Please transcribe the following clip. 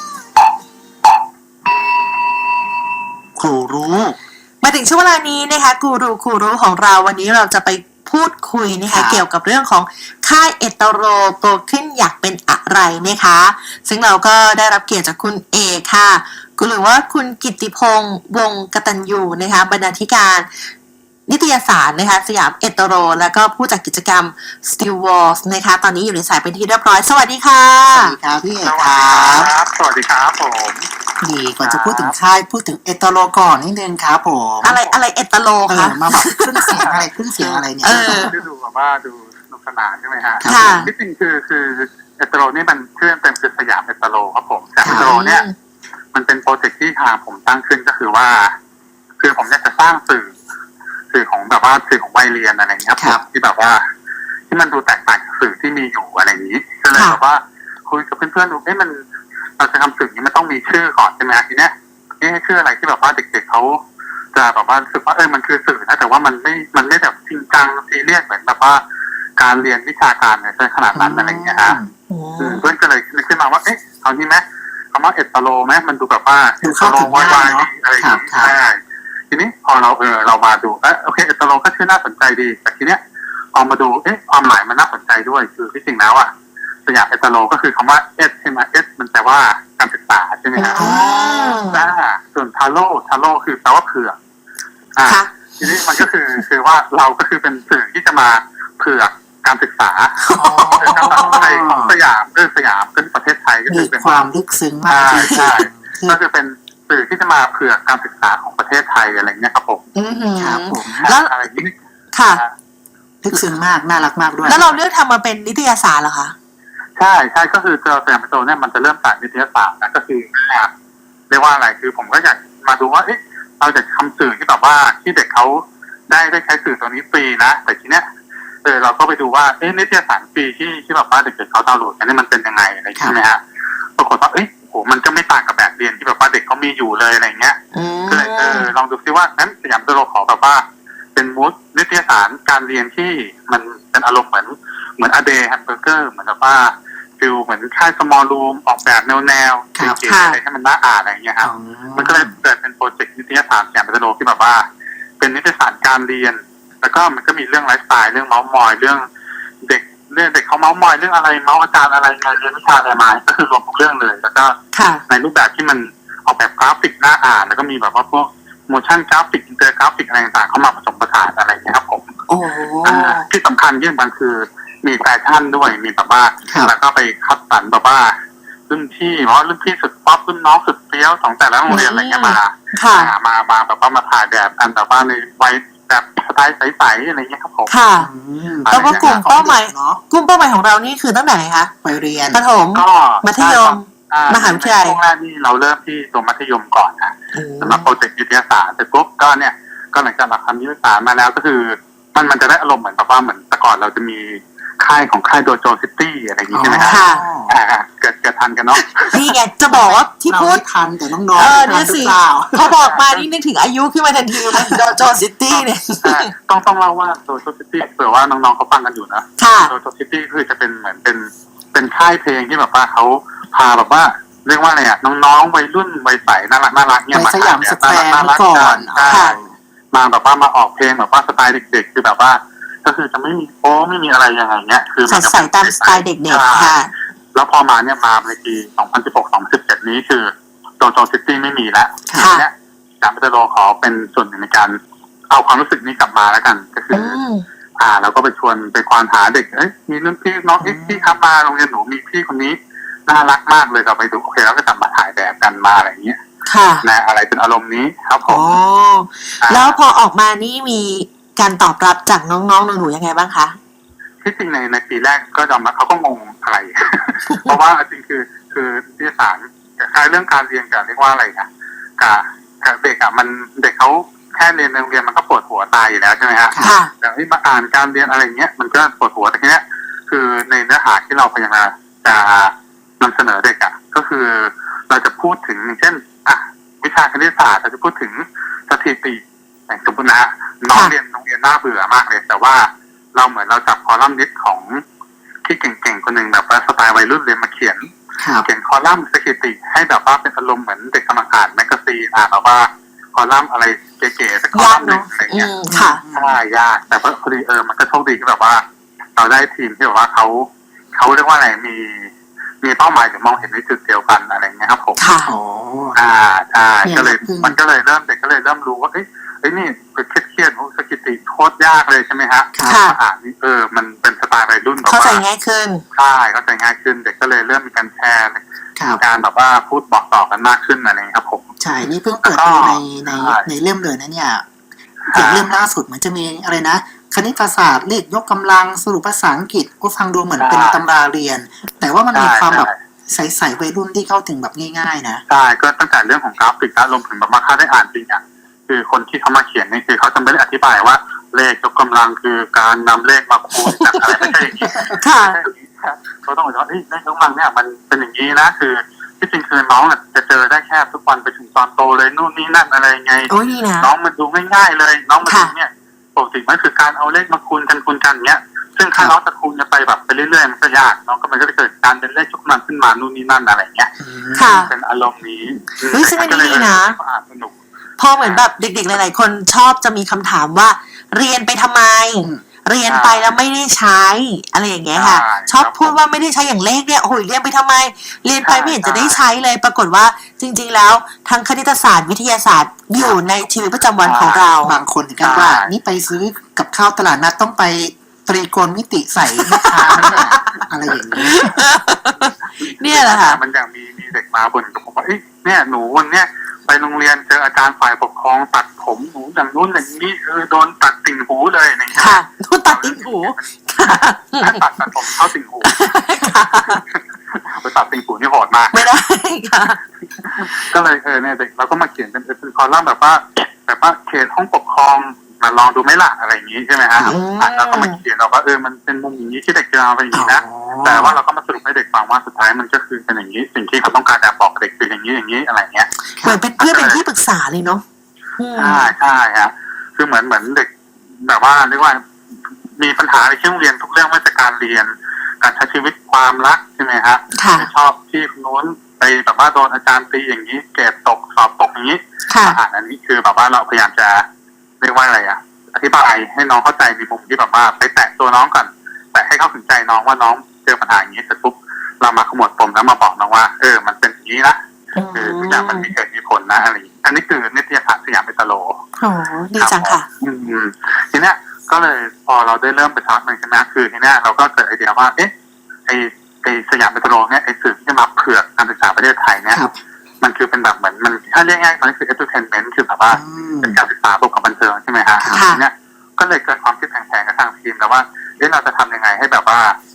ครูรู้ มาถึงช่วงเวลานี้นะคะกูรูครูรู้ของเราวันนี้เราจะไปพูดคุยนะครัคะบเกี่ยวกับเรื่องของค่ายเอตโรโตขึ้นอยากเป็นอะไรนะคะ ซึ่งเราก็ได้รับเกียรติจากคุณเอกค่ะหรือว่าคุณกิตติพงษ์วงศ์กตัญญูนะคะบรรณาธิการ นิตยสารนะคะสยามเอตโร แล้วก็ผู้จัดกิจกรรม Steel Walls นะคะ ตอนนี้อยู่ในสายเป็นที่เรียบร้อย สวัสดีค่ะ สวัสดีครับพี่เอกสควัสรัดีบครับสวัสดีครับผมดีก่อนจะพูดถึงค่ายพูดถึงเอตโลก่อนนิดนึงครับผมอะไรอะไรเอตโรเอคะอมาแบบขึ้นเสียงอะไรขึ้นเสียงอะไรเนี่ยเออที่ดูแบบว่าดูสนุกสนานใช่ไหมฮะค่ะที่จริงคือคือเอตโรนี่มันชื่อเต็มคือสยามเอตโรครับผมสยามเอตโรเนี่ยมันเป็นโปรเจกต์ที่ทางผมตั้งขึ้นก็คือว่า คือผมอยากจะสร้างสื่อ สื่อของแบบว่าสื่อของวัยเรียนอะไรอย่างเงี้ยครับครับ ที่แบบว่า ที่มันดูแตกต่างจากสื่อที่มีอยู่อะไรอย่างนี้ก็เลยค่ะแบบว่าคุยกับเพื่อนๆดูเอ๊ะมันเราจะทำสื่อนี้มันต้องมีชื่อก่อนใช่ไหมทีเนี้ยเอ๊ะชื่ออะไรที่แบบว่าเด็กๆเขาจะแบบว่ารู้สึกว่าเออมันคือสื่อนะแต่ว่ามันไม่มันไม่แบบจริงจังซีเรียสเหมือนแบบว่าการเรียนวิชาการในขนาดนั้นอะไรอย่างเงี้ยฮะโอ้อืมเพื่อนก็เลยนึกขึ้นมาว่าเอ๊ะเอานี่ไหมคำว่าเอตโลไหมมันดูแบบว่าดูเข้าถึงวาง่ายยเนอะๆอะไรอย่างครับนี้ครับใช่ ทีนี้พอเราเออเรามาดูเออโอเคเอตโลก็ชื่อน่าสนใจดีแต่ทีเนี้ยพอมาดูเอ๊ะความหมายมันน่าสนใจด้วย คือที่จริงแล้วอะสยามเอตโลก็คือคำว่าเอสใช่ไหมเอสมันแปลว่าการศึกษาใช่ไหมฮะอ๋ออ่าส่วนทาโร่ทาโร่คือแปลว่าเผือกอ่าค่ะทีนี้มันก็คือคือว่าเราก็คือเป็นสื่อที่จะมาเผือกการศึกษาอ๋อเป็นการตัดสินใจของสยามเรื่องสยามเป็นประเทศไทยก็มีคือเป็นความลึกซึ้งมากจริงใช่ๆคือก็คือเป็น สื่อที่จะมาเผื่อการศึกษาของประเทศไทยอะไรเงี้ยครับผมอือหือ ครับผมแล้ว อะไรอย่างนี้ค่ะ ลึกซึ้งมาก น่ารักมากด้วย แล้วเราเลือกทำมาเป็นนิตยสารเหรอคะ ใช่ใช่ก็คือเจอสยามเป็นโซเนี่ยมันจะเริ่มจากวิทยาศาสตร์นะก็คืออ่าเรียกว่าอะไรคือผมก็อยากมาดูว่าเอ๊ะเราจะทำสื่อที่แบบว่าที่เด็กเขาได้ได้ใช้สื่อตัวนี้ฟรีนะแต่ทีเนี้ยเออเราก็ไปดูว่าเอ๊ะนิตยสารฟรีที่ที่แบบว่าเด็กๆเขาดาวน์โหลดกันนี่มันเป็นยังไงอะไรใช่ไหมฮะปรากฏว่าเอ้ยโหมันก็ไม่ต่างกับแบบเรียนที่แบบว่าเด็กเขามีอยู่เลยอะไรเงี้ยอืมก็เลยเออลองดูซิว่านั้นสยามตัวโลขอแบบว่า เป็นมูดนิตยสารการเรียนที่มันเป็นอารมณ์เหมือนเหมือนอเดย์แฮมเบอร์เกอร์เหมือนแบบว่าฟิลเหมือนค่ายสมอลรูมออกแบบแนวแนวๆครับเก๋ๆอะไรให้มันน่าอ่านอะไรอย่างเงี้ยครับมันก็เลยเกิดเป็นโปรเจกต์นิตยสารสยามตัวโลที่แบบว่า เป็นนิตยสารการเรียน แล้วก็มันก็มีเรื่องไลฟ์สไตล์เรื่องเมาส์มอยเรื่อง เด็กเรื่องเด็กเขาเมาส์มอยเรื่องอะไรเมาส์อาจารย์อะไรงานเรียนวิชาอะไรมาก็คือรวมทุกเรื่องเลย แล้วก็ค่ะ ในรูปแบบที่มันออกแบบกราฟิกน่าอ่าน แล้วก็มีแบบว่าพวกโมชั่นกราฟิกอินเตอร์กราฟิกอะไรต่างๆเข้ามาผสมผสานอะไรอย่างเงี้ยครับผมโอ้อ่าที่สำคัญยิ่งมันคือมีแฟชั่นด้วยมีแบบว่าครับ แล้วก็ไปคัดสรรแบบว่ารุ่นพี่เพราะว่ารุ่นพี่สุดป๊อปรุ่นน้องสุดเฟี้ยวของแต่ละโรงเรียนอะไรเงี้ยมา ค่ะอ่ามามาแบบว่ามาถ่ายแบบกันแบบว่าในวัย แบบสไตล์ใสๆอะไรเงี้ยครับผมค่ะอืมแล้วก็กลุ่มเป้าหมายเนาะกลุ่มเป้าหมายของเรานี่คือตั้งแต่ไหนคะไปเรียนประถมก็มัธยมอ่มหาวิทยาลัยช่วงแรกนี่เราเริ่มที่ตัวมัธยมก่อนนะอืมสำหรับโปรเจกต์วิทยาศาสตร์เสร็จปุ๊บก็เนี่ย ก็หลังจากเราทำวิทยาศาสตร์มาแล้วก็คือ มันมันจะได้อารมณ์เหมือนแบบว่าเหมือนแต่ก่อนเราจะมี ค่ายของค่ายโดโจซิตี้อะไรอย่างงี้ใช่ไหมฮะค่ะ อ่าเกิดเกิดทันกันเนาะ นี่ไงจะบอกว่าที่เราพูดไม่ทันแต่น้องเออๆทัเนี่ยหรืสิอเปล่า พอบอกมานี่นึกถึงอายุขึ้นมาทันทีเลยโดโจซิตี้เนี่ยอ่าต้องต้องเล่าว่าโดโจซิตี้เผื่อว่าน้องๆเขาฟังกันอยู่นะ ค่ะ โดโจซิตี้คือจะเป็นเหมือนเป็นเป็นค่ายเพลงที่แบบว่าเขาพาแบบว่า เรียกว่าอะไรอะน้องๆวัยรุ่นวัยใสน่ารักน่ารักเนี่ยไปมาสยามถ่สแควร์น่ารักเมื่อก่อน ใช่ค่ะมาแบบว่ามาออกเพลงแบบว่าสไตล์เด็กๆ คือแบบว่า ก็คือจะไม่มีโป้ไม่มีอะไรยังไงเงี้ยคือใส่นจะใส่ตามสไตล์เด็กๆค่ะ แล้วพอมาเนี่ยมาในปี 2016-2017 นี้คือโจโจซิตี้ไม่มีแล้วค่ะเนี่ยจามเปโรขอเป็นส่วนหนึ่งในการ เอาความรู้สึกนี้กลับมาแล้วกัน ก็คืออือมอ่าเราก็ไปชวนไปควานหาเด็กเอ้ยมีรุ่นพี่น้องเอ๊ะพี่ครับมาโรงเรียนหนูมีพี่คนนี้น่ารักมากเลยเราไปดูโอเคแล้วก็จับมาถ่ายแบบกันมาอะไรอย่างเงี้ยค่ะนะอะไรเป็นอารมณ์นี้ครับผอ๋อมอ่าแล้วพอออกมานี่มี การตอบรับจากน้องๆหนูๆยังไงบ้างคะที่จริงในในปีแรกก็ยอมรับเขาก็งงอะไร เพราะว่าจริงคือคือนิตยสารกับเรื่องการเรียนกับเรียกว่าอะไรนะกับกับเด็กอะมันเด็กเขาแค่เรียนในโรงเรียนมันก็ปวดหัวตายอยู่แล้วใช่ไหมฮะค่ะแต่ที่มาอ่านการเรียนอะไรเงี้ยมันก็ปวดหัวแต่ทีเนี้ย คือในเนื้อหาที่เราพยายามจะนำเสนอเด็กอะก็คือเราจะพูดถึงอย่างเช่น อะ วิชาคณิตศาสตร์เราจะพูดถึงสถิติ อย่างสมมตินะน้องค่ะเรียนโรงเรียนน่าเบื่อมากเลย แต่ว่าเราเหมือนเราจับคอลัมนิสต์ของที่เก่งๆคนหนึ่งแบบว่าสไตล์วัยรุ่นเลยมาเขียนครับเขียนคอลัมน์สถิติ ให้แบบว่าเป็นอารมณ์เหมือนเด็กกำลังอ่านแมกกาซีนอ่านแบบว่าคอลัมน์อะไรเก๋ๆสักคอลัยากมน์หนึ่งเนาะอะไรอืเงี้ยมค่ะใช่ยากแต่ว่าพอดีเออมันก็โชคดีที่แบบว่า เราได้ทีมที่แบบว่าเขาเขาเรียกว่าอะไรมีมีเป้าหมายหรือมองเห็นในจุดเดียวกันอะไรเงี้ยครับผมค่ะโอ้อ่าใช่เนี่ยก็เลยคือมันก็เลยเริ่มเด็กก็เลยเริ่มรู้ว่าเอ้ยเอ้ยนี่เป็นเครียดๆโอ้สถิติโคตรยากเลยใช่ไหมฮะครับค่ะ อ่านนี่เออ มันเป็นสไตล์วัยรุ่นแบบเข้าใจว่าง่ายขึ้น ใช่เข้าใจง่ายขึ้นเด็กก็เลยเริ่มมีการแชร์ครับ การแบบว่าพูดบอกต่อกันมากขึ้นอะไรเงี้ยครับผม ใช่ นี่เพิ่งเปิดดูในในใช่ ในเล่มเลยนะเนี่ยอย่างเล่มล่าสุดเหมือนจะมีอะไรนะ คณิตศาสตร์เลขยกกำลังสรุปภาษาอังกฤษก็ฟังดูเหมือนเป็นตำราเรียน แต่ว่ามันมีความแบบใสๆวัยรุ่นที่เข้าถึงแบบง่ายๆนะ ใช่ก็ตั้งแต่เรื่องของกราฟิกนะรวมถึงแบบว่าถ้าได้อ่านจริงอะ คือคนที่เขามาเขียนนี่คือเขาจะไม่ได้อธิบายว่าเลขยกกำลังคือการนำเลขมาคูณจากอะไรไม่ใช่อย่างนี้ค่ะ ไม่ใช่อย่างนี้นะเขาต้องบอกว่าเฮ้ยเลขยกกำลังเนี่ยมันเป็นอย่างนี้นะคือ ที่จริงคือน้องอะจะเจอได้แค่ทุกวันไปถึงตอนโตเลยนู่นนี่นั่นอะไรไง โอ้ยดีนะ น้องมันดูง่ายๆเลย น้องมันค่ะดูเนี่ยปกติมันคือการเอาเลขมาคูณกันคูณกันเนี้ย ซึ่งถ้าน้องจะคูณจะไปแบบไปเรื่อยๆมันก็ยากน้องก็มันก็จะเกิดการเป็นเลขชุกมันขึ้นมานู่นนี่นั่นอะไรเงี้ยค่ะ เป็นอารมณ์นี้เฮ้ยซึ่งอันนี้ดีนะก็อ่านสนุก พอเหมือนแบบเด็กๆหลายๆคนชอบจะมีคำถามว่า เรียนไปทำไมอืมเรียนไปแล้วไม่ได้ใช้อะไรอย่างเงี้ยค่ะ ใช่ชอบครับพูดว่าไม่ได้ใช้อย่างเลขเนี่ยโอ้ยเรียนไปทำไม เรียนไปใช่ ไม่เห็นจะใช่ได้ใช้เลย ปรากฏว่าจริงๆแล้วทั้งคณิตศาสตร์วิทยาศาสตร์อยู่ในชีวิตประจำวันของเรา บางคนถึงกันว่านี่ไปซื้อกับข้าวตลาดนัดต้องไปตรีโกณมิติใส่แม่ค้าไหมเนี่ยอะไรอย่างนี้เนี่ยแหละค่ะ มันยังมีมีเด็กมาบ่นกับผมว่าเอ้ยเนี่ยหนูวันเนี้ย ไปโรงเรียนเจออาจารย์ฝ่ายปกครองตัดผมหนูอย่างนู้นอย่างนี้คือโดนตัดติ่งหูเลยอะไรอย่างเงี้ยค่ะทุนตัดติดหูค่ะถ้าตัดตัดผมเข้าติ่งหูไปตัดติ่งหูนี่โหดมากไม่ได้ค่ะก็เลยเออเนี่ยเด็กเราก็มาเขียนเป็นเป็นคอลัมน์แบบว่าแบบว่าเขตห้องปกครอง มาลองดูไหมล่ะอะไรอย่างนี้ใช่ไหมฮะอืมอะเราก็มาเขียนเราก็เออมันเป็นมุมอย่างนี้ที่เด็กจะเอาไปอย่างนี้นะอ๋อแต่ว่าเราก็มาสรุปให้เด็กฟังว่าสุดท้ายมันก็คือเป็นอย่างนี้ สิ่งที่เขาต้องการจะบอกเด็กคืออย่างนี้อย่างนี้อะไรเงี้ยเหมือนเป็นเพื่อนเป็นที่ปรึกษาเลยเนาะอืมใช่ใช่ฮะคือเหมือนเหมือนเด็ก แบบว่าเรียกว่า มีปัญหาในที่โรงเรียนทุกเรื่องไม่ว่าจะการเรียน การใช้ชีวิตความรักใช่ไหมฮะค่ะไม่ชอบที่คนนู้นไปแบบว่าโดนอาจารย์ตีอย่างนี้เกรดตกสอบตกอย่างนี้ค่ะอาหารอันนี้คือแบบว่าเราพยายามจะ เรียกว่าอะไรอะอธิบายให้น้องเข้าใจในมุมที่แบบว่าไปแตะตัวน้องก่อนแต่ให้เขาถึงใจน้องว่าน้องเจอปัญหาอย่างนี้เสร็จปุ๊บเรามาขมวดปมแล้วมาบอกน้องว่าเออ มันเป็นอย่างนี้นะเออทุกอย่างมันมีเหตุมีผลนะอะไรอย่างนี้อันนี้คือนิตยสารสยามเปตโลโอ้ดีจังค่ะ อืมทีเนี้ยก็เลยพอเราได้เริ่มไปทักมันใช่ไหมคือทีเนี้ยเราก็เกิดไอเดียว่าเอ๊ะไอไอสยามเปตโลเนี่ยไอสื่อที่จะมาเผือกการศึกษาประเทศไทยเนี่ยครับ มันคือเป็นแบบเหมือนมันถ้าเรียกง่ายๆมันคือ entertainment คือแบบว่าอืมเป็นการศึกษาบวกกับบันเทิงใช่ไหมฮะค่ะทีเนี้ยก็เลยเกิดความคิดแข่งๆกับทางทีมแล้วว่าเอ๊ะเราจะทำยังไงให้แบบว่า